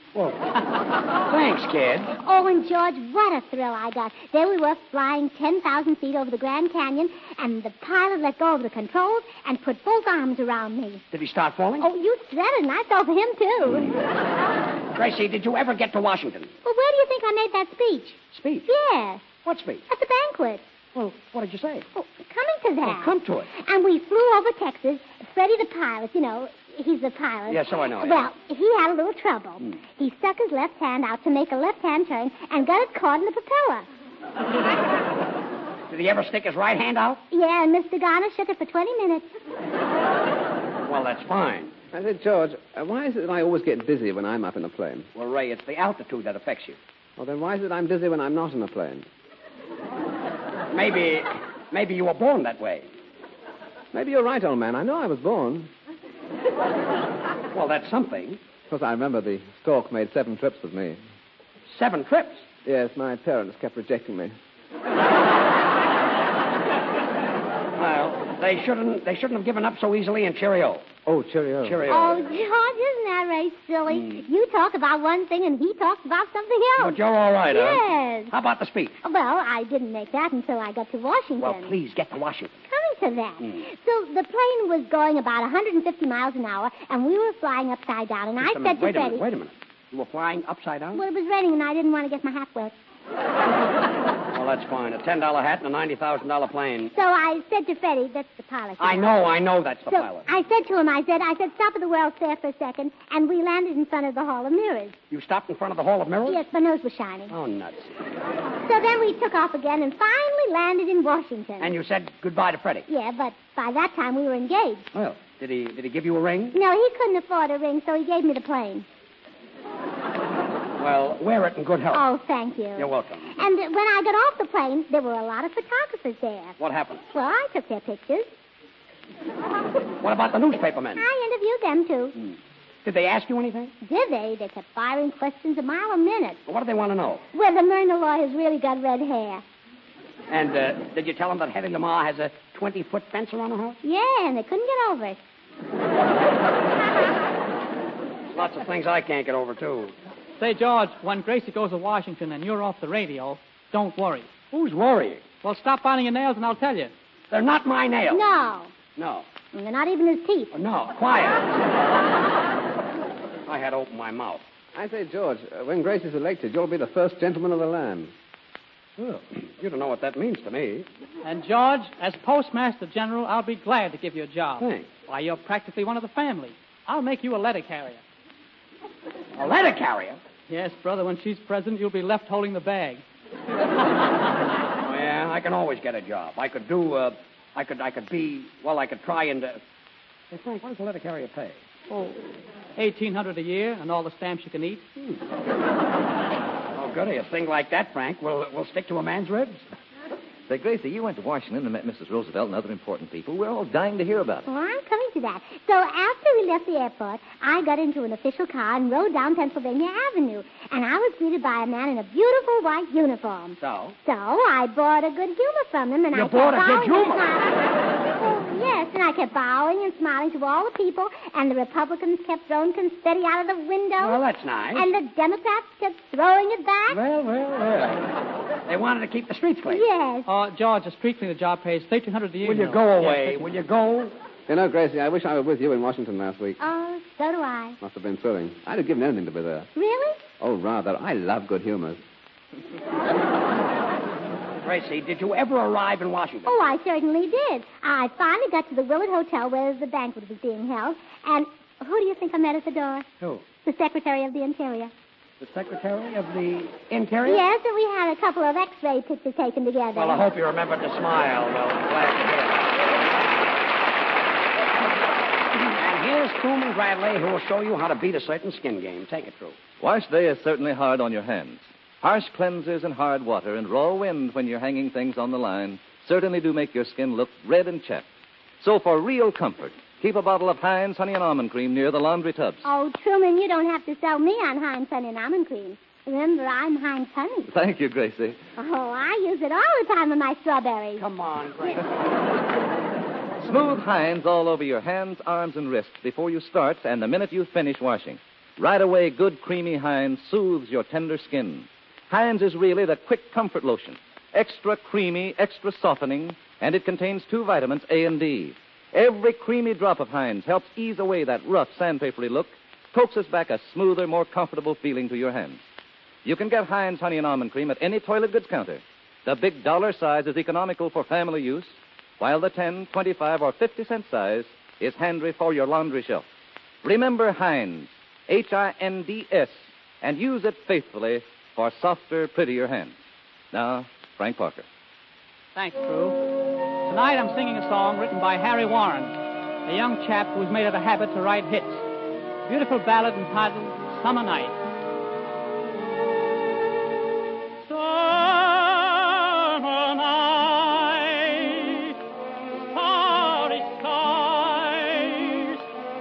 Whoa. Thanks, kid. Oh, and George, what a thrill I got. There we were flying 10,000 feet over the Grand Canyon, and the pilot let go of the controls and put both arms around me. Did he start falling? Oh, you said it, and I fell for him, Hmm. too. Gracie, did you ever get to Washington? Well, where do you think I made that speech? Speech. Yes, What speech? at the banquet. Well, what did you say? Oh, coming to that. Oh, come to it. And we flew over Texas. Freddie the pilot, you know, he's the pilot. Yeah, so oh, I know, Hmm. yeah. Well, he had a little trouble. He stuck his left hand out to make a left-hand turn and got it caught in the propeller. Did he ever stick his right hand out? Yeah, and Mr. Garner shook it for 20 minutes. Well, that's fine. I said, George, uh, why is it that I always get dizzy when I'm up in a plane? Well, Ray, it's the altitude that affects you. Well, then why is it that I'm dizzy when I'm not in a plane? Maybe, maybe you were born that way. Maybe you're right, old man. I know I was born. Well, that's something. Of course, I remember the stork made seven trips with me. Seven trips. Yes, my parents kept rejecting me. Well, they shouldn't. They shouldn't have given up so easily. And cheerio. Oh, cheerio. Cheerio. Oh, George, isn't that right silly? Hmm. You talk about one thing and he talks about something else. But you're all right, yes. huh? How about the speech? Well, I didn't make that until I got to Washington. Well, please get to Washington. coming to that. Hmm. So the plane was going about 150 miles an hour, and we were flying upside down. And I Just a said minute. Wait to a Freddie, minute. Wait a minute. You were flying upside down. "Well, it was raining, and I didn't want to get my hat wet." Well, that's fine. A ten dollar hat and a ninety thousand dollar plane. So I said to Freddie, "That's the pilot." I know. I know. That's the So pilot. I said to him, "I said, I said, stop at the World's Fair for a second, and we landed in front of the Hall of Mirrors. You stopped in front of the Hall of Mirrors. Yes, my nose was shining. Oh, nuts. So then we took off again, and finally landed in Washington. And you said goodbye to Freddie. yeah, but by that time we were engaged. Well, did he? Did he give you a ring? No, he couldn't afford a ring, so he gave me the plane. Well, wear it in good health. Oh, thank you. You're welcome. And when I got off the plane, there were a lot of photographers there. What happened? Well, I took their pictures. What about the newspaper men? I interviewed them too. Did they ask you anything? Did they? They kept firing questions a mile a minute. What do they want to know? Whether Myrna Law has really got red hair. And uh, did you tell them that Hetty Lamar has a 20 foot fence around her house? Yeah, and they couldn't get over it. lots of things I can't get over, too. Say, George, when Gracie goes to Washington and you're off the radio, don't worry. Who's worrying? Well, stop biting your nails and I'll tell you. They're not my nails. No. No. And they're not even his teeth. No, quiet. I had opened my mouth. I say, George, uh, when Grace is elected, you'll be the first gentleman of the land. You don't know what that means to me. And, George, as Postmaster General, I'll be glad to give you a job. Thanks. Why, you're practically one of the family. I'll make you a letter carrier. A letter carrier? Yes, brother, when she's president, you'll be left holding the bag. Oh, yeah, I can always get a job. I could do, uh, I could, I could be, well, I could try and, uh... Hey, Frank, what does a letter carrier pay? Oh, 1800 a year and all the stamps you can eat. Oh, goody, a thing like that, Frank, will, will stick to a man's ribs. Say, Gracie, you went to Washington and met Mrs. Roosevelt and other important people. We're all dying to hear about it. Well, I'm coming to that. So after we left the airport, I got into an official car and rode down Pennsylvania Avenue. And I was greeted by a man in a beautiful white uniform. So? So I bought a good humor from him, and You I kept bought a bowing good humor? And smiling. Oh, yes, and I kept bowing and smiling to all the people, and the Republicans kept throwing confetti out of the window. Well, that's nice. And the Democrats kept throwing it back. Well, well, well. They wanted to keep the streets clean. Yes. Oh, George, a street cleaner job pays 1300 a year. Will you know. go Yes, away? yes. Will you go? You know, Gracie, I wish I were with you in Washington last week. Oh, so do I. Must have been thrilling. I'd have given anything to be there. Really? Oh, rather. I love good humor. Gracie, did you ever arrive in Washington? Oh, I certainly did. I finally got to the Willard Hotel where the banquet was being held, and who do you think I met at the door? Who? The Secretary of the Interior. The Secretary of the Interior? Yes, and we had a couple of X-ray pictures taken together. Well, I hope you remembered to smile, though. I'm glad you did. And here's Truman Bradley, who will show you how to beat a certain skin game. Take it, True. Wash day is certainly hard on your hands. Harsh cleansers and hard water and raw wind when you're hanging things on the line certainly do make your skin look red and chapped. So for real comfort, keep a bottle of Heinz honey and almond cream near the laundry tubs. Oh, Truman, you don't have to sell me on Heinz honey and almond cream. Remember, I'm Heinz honey. Thank you, Gracie. Oh, I use it all the time with my strawberries. Come on, Gracie. Smooth Heinz all over your hands, arms, and wrists before you start and the minute you finish washing. Right away, good creamy Heinz soothes your tender skin. Heinz is really the quick comfort lotion. Extra creamy, extra softening, and it contains two vitamins, A and D. Every creamy drop of Heinz helps ease away that rough, sandpapery look, coaxes back a smoother, more comfortable feeling to your hands. You can get Heinz Honey and Almond Cream at any toilet goods counter. The big dollar size is economical for family use, while the 10, 25, or 50 cent size is handy for your laundry shelf. Remember Heinz, H I N D S, and use it faithfully for softer, prettier hands. Now, Frank Parker. Thanks, Drew. Tonight I'm singing a song written by Harry Warren, a young chap who's made it a habit to write hits. Beautiful ballad entitled Summer Night. Summer night, starry skies.